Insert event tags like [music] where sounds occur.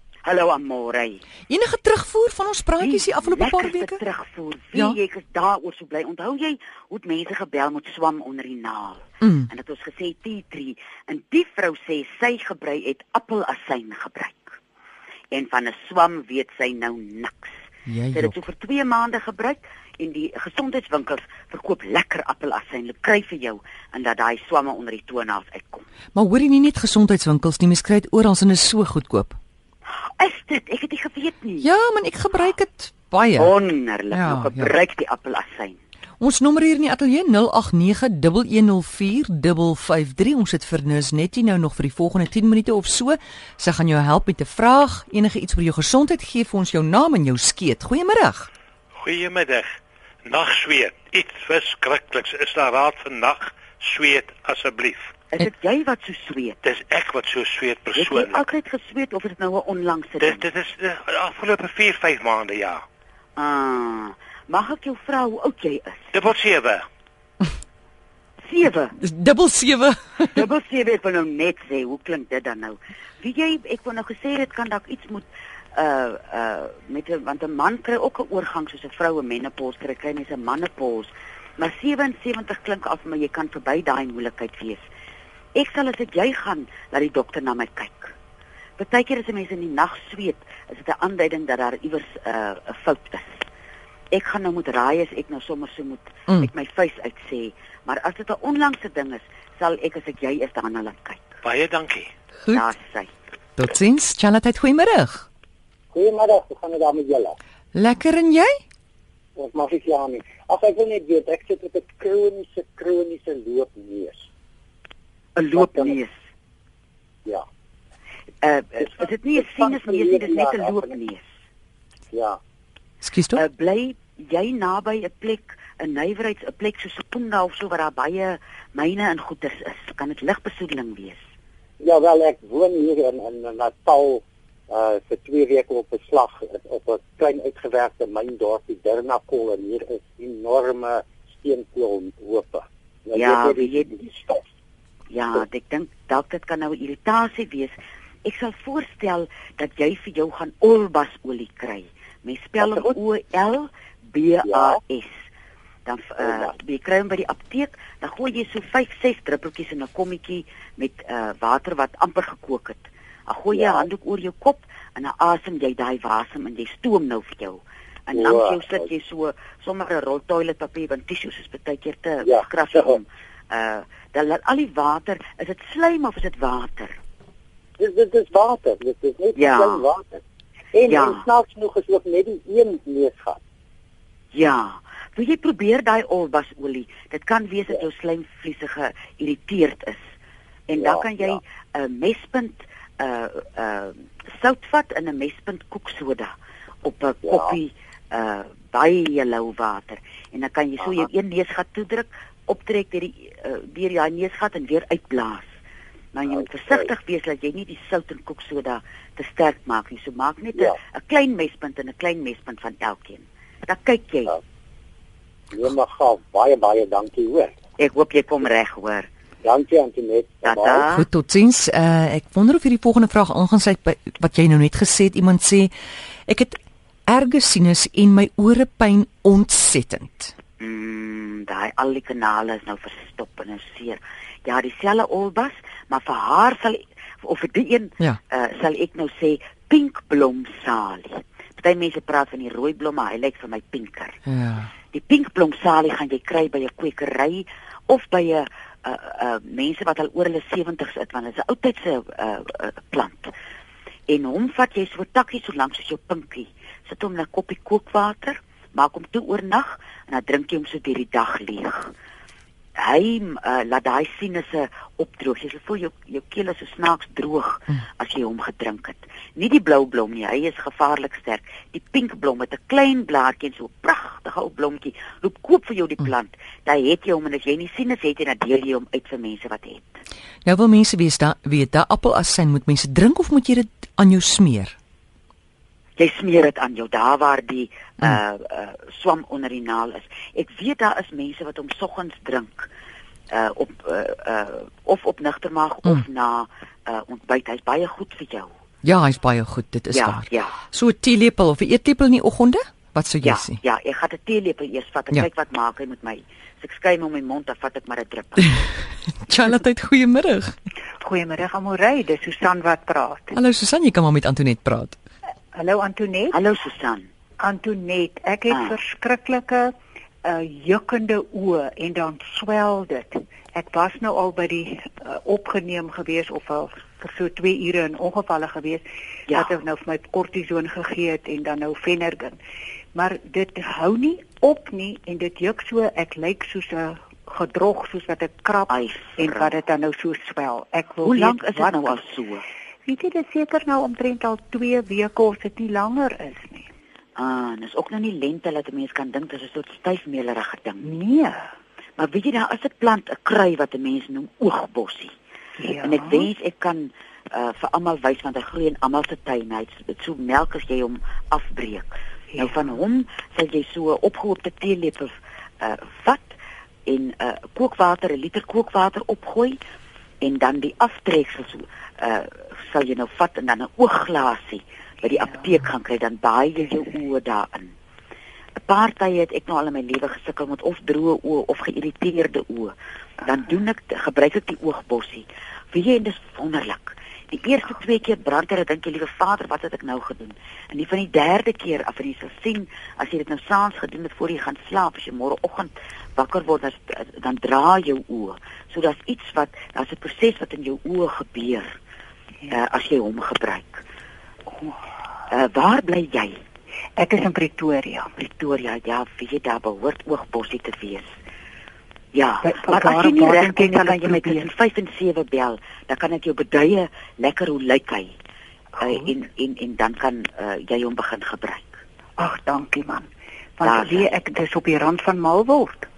Hallo Amore. Enige terugvoer van ons praatjies die afgelope paar Lekkerste weke? Terugvoer. Wie Ja. ja. ek is daaroor so bly. Onthou jy hoe het mense gebel met swam onder die naal? Mm. En dit ons gesê tea tree en die vrou sê sy gebrei het appelasyn gebruik. En van 'n swam weet sy nou niks. Ja, Sy het dit so vir 2 maande gebruik en die gesondheidswinkels verkoop lekker appelasyn. Hulle kry vir jou en dat daai swamme onder die toenaels uitkom. Maar hoor jy nie net gesondheidswinkels nie, mens kry dit oral en is so goedkoop. Is dit? Ek het dit geweet nie. Ja, man, ek gebruik dit baie. Wonderlik. Ja, Ja, ja. nou gebruik ja. die appelasyn. Ons nommer hier in die ateljee 0891104553. Ons het vir Nus net nie nou nog vir die volgende 10 minute of so. Sy gaan jou help met 'n vraag, enige iets oor jou gesondheid. Gee vir ons jou naam en jou skeet. Goeiemiddag. Goeiemiddag. Nagsweet. Iets verskrikliks. Is daar raad vir nagsweet asseblief? Is dit jy wat so sweet? Dis ek wat so Jy sweet het persoonlik. altyd gesweet of is dit nou 'n onlangse Dit ding? dit is eh, afgelope 4, 5 maande ja. Ah. Mag ek jou vra hoe oud jy is? Dubbel 7. 7. Dis 77. [laughs] Dubbel 7 ek wil nou net sê, hoe klink dit dan nou? Wie jy ek wou nou gesê dit kan dalk iets moet uh uh met 'n want 'n man kry ook 'n oorgang soos 'n vrou 'n menopause kry, kry mense 'n mannepause. Maar 77 klink af maar jy kan verby daai moeilikheid wees. Ek sal as ek jy gaan, laat die dokter na my kyk. Partykeer as 'n mens in die nag sweet, is dit 'n aanduiding dat daar iewers 'n uh, 'n fout is. Ek gaan nou moet raai as ek nou sommer so moet Mm. mm. met my vuis uit sê, maar as dit 'n onlangse ding is, sal ek as ek jy is daarna laat kyk. Baie dankie. Goed. Daar sê. Totsiens. Charlotte, goeiemiddag. Goeiemiddag, ek gaan dit daar met julle. Lekker en jy? Ek mag ek ja nie. As ek wil net weet, ek sit met 'n kroniese kroniese loopneus. 'n Loopneus. Ja, Uh, is dit nie 'n Dis van sinus neus nie, dis net 'n verlede jaar af, loopneus. ja. Skus Uh, toe. bly jy naby 'n plek, 'n nywerheids 'n plek soos Sekunda of so waar daar baie myne en goeders is, kan dit ligbesoedeling wees. Ja wel, ek woon hier in in Natal uh vir 2 weke op 'n slag op 'n klein uitgewerkte myndorpie Dirnakol en hier is enorme steenkoolhope. Nou, Ja, weet wie jy het- die stof? Ja, ek dink dalk dit kan nou 'n irritasie wees. Ek sal voorstel dat jy vir jou gaan olbasolie kry. Mens spel Wat hom goed. O L B A S. Dan uh, Olbas. jy kry hom by die apteek, dan gooi jy so 5, 6 druppeltjies in 'n kommetjie met uh, water wat amper gekook het. Dan gooi jy 'n Ja. handdoek oor jou kop en dan asem jy daai wasem en jy stoom nou vir jou. En dan Wow. jou sit jy so sommer 'n rol toiletpapier want tissues is baie keer te Ja. ja. krassig om uh dan laat al die water, is dit slijm of is dit water? Dis dit is water, dit is net Ja. klein water. En, Ja. en snaaks genoeg is ook net die een neusgat. Ja. Wil jy probeer daai olbasolie? Dit kan wees Ja. dat jou slijmvliese geïrriteerd is. En Ja, dan kan jy ja. 'n mespunt uh uh sout vat in 'n mespunt koeksoda op 'n Ja. koppie uh baie lou water en dan kan jy so jou Aha. een neusgat toedruk, optrek deur die uh, deur jou neusgat en weer uitblaas. Maar jy moet Okay. versigtig wees dat jy nie die sout en koeksoda te sterk maak nie. So maak net 'n Ja. 'n klein mespunt en 'n klein mespunt van elkeen. Dan kyk jy. Ja. Nee, maar gaaf, baie baie dankie hoor. Ek hoop jy kom reg hoor. Dankie Antoinette. Tata. Goed, totsiens. Uh, ek wonder of hierdie volgende vraag aangesluit by wat jy nou net gesê het. Iemand sê ek het erge sinus en my ore pyn ontsettend. Mm, daai al die kanale is nou verstop en nou seer. Ja, dieselfde olbas, maar vir haar sal of vir die een Ja. uh, sal ek nou sê pinkblomsalie. Party mense praat van die rooi blomme, hy lyk vir my pinker. Ja. Die pinkblomsalie gaan jy kry by 'n kwekery of by 'n uh uh mense wat al oor hulle 70's is want dit is 'n oudtydse uh, uh plant. En hom vat jy so takkie so lank soos jou pinkie. Sit hom in 'n koppie kookwater, maak hom toe oornag en dan drink jy hom so deur die dag leeg. Hy uh, laat daai sinusse opdroog. Jy sal voel jou jou keel is so snaaks droog as jy hom gedrink het. Nie die blou blom nie, hy is gevaarlik sterk. Die pink blom met 'n klein blaartjie en so 'n pragtige ou blommetjie. Loop koop vir jou die plant. Dan het jy hom en as jy nie sinus het en dan deel jy hom uit vir mense wat het. Nou wil mense weet da weet dat appelasyn moet mense drink of moet jy dit aan jou smeer? jy smeer dit aan jou daar waar die Hmm. eh, uh, uh swam onder die naal is. Ek weet daar is mense wat hom soggens drink. uh op uh, uh of op nigtermaag Hmm. mm. of na uh ontbyt. Hy's baie goed vir jou. Ja, hy's baie goed, dit is ja, waar. ja. So 'n teelepel of 'n eetlepel in die oggende? Wat sou jy Ja, sê? ja, ek gaan 'n teelepel eers vat en Ja. ja. kyk wat maak hy met my. As ek skuim hom in my mond, dan vat ek maar 'n drup. [laughs] Charlotte, goeiemiddag. Goeiemôre Amorey, dis Susan wat praat. Hallo Susan, jy kan maar met Antoinette praat. Hallo Antoinette. Hallo Susan. Antoinette, ek het Ah. ah. verskriklike uh jukkende oë en dan swel dit. Ek was nou al by die uh, opgeneem gewees of al vir so 2 ure in ongevalle gewees Ja. wat ek nou vir my kortison gegee het en dan nou Venergan. Maar dit hou nie op nie en dit juk so ek lyk soos 'n gedrog soos wat ek krap Ai, en vrou. wat dit dan nou so swel. Ek wil Hoe weet lank is dit wat nou al so? Weet jy dit seker nou omtrent al 2 weke of dit nie langer is nie. Ah, en dis ook nou nie lente dat 'n mens kan dink dis 'n soort styfmelerige ding. Nee. Maar weet jy daar is 'n plant, 'n krui wat 'n mens noem oogbossie. Ja. En ek wens ek kan uh vir almal wys want hy groei in almal se tuine. Hy's- Dit so melk as jy hom afbreek. Ja. Nou van hom sal jy so 'n opgehoopte teelepel uh vat en uh kookwater, 'n liter kookwater opgooi en dan die aftreksel so uh sal jy nou vat en dan 'n oogglasie by die Ja. apteek gaan kry dan baai jy jou oë daarin. 'n paar tye het ek nou al in my lewe gesukkel met of droë oë of geïrriteerde oë. Dan doen ek gebruik ek die oogbossie. Weet jy, en dis wonderlik. Die eerste twee keer brander, ek dink jy liewe Vader, wat het ek nou gedoen? En die van die derde keer af en jy sal sien as jy dit nou saans gedoen het voor jy gaan slaap, as jy môreoggend wakker word, dan, dan draai jou oë. So daar's iets wat daar's 'n proses wat in jou oë gebeur uh, as jy hom gebruik. Uh, waar bly jy? Ah, ek is in Pretoria. Pretoria, ja, weet jy daar behoort oogbossie te wees. Ja, By- maar as daar jy nie waar reg dink jy kyk dan kan kan jy my probeer? tussen 5 en 7 bel, dan kan ek jou beduie lekker hoe lyk hy. Uh, Goed. en en en dan kan uh, jy hom begin gebruik. Ag, dankie man. Daar Want sê. wie ek dis op die rand van Malwoord.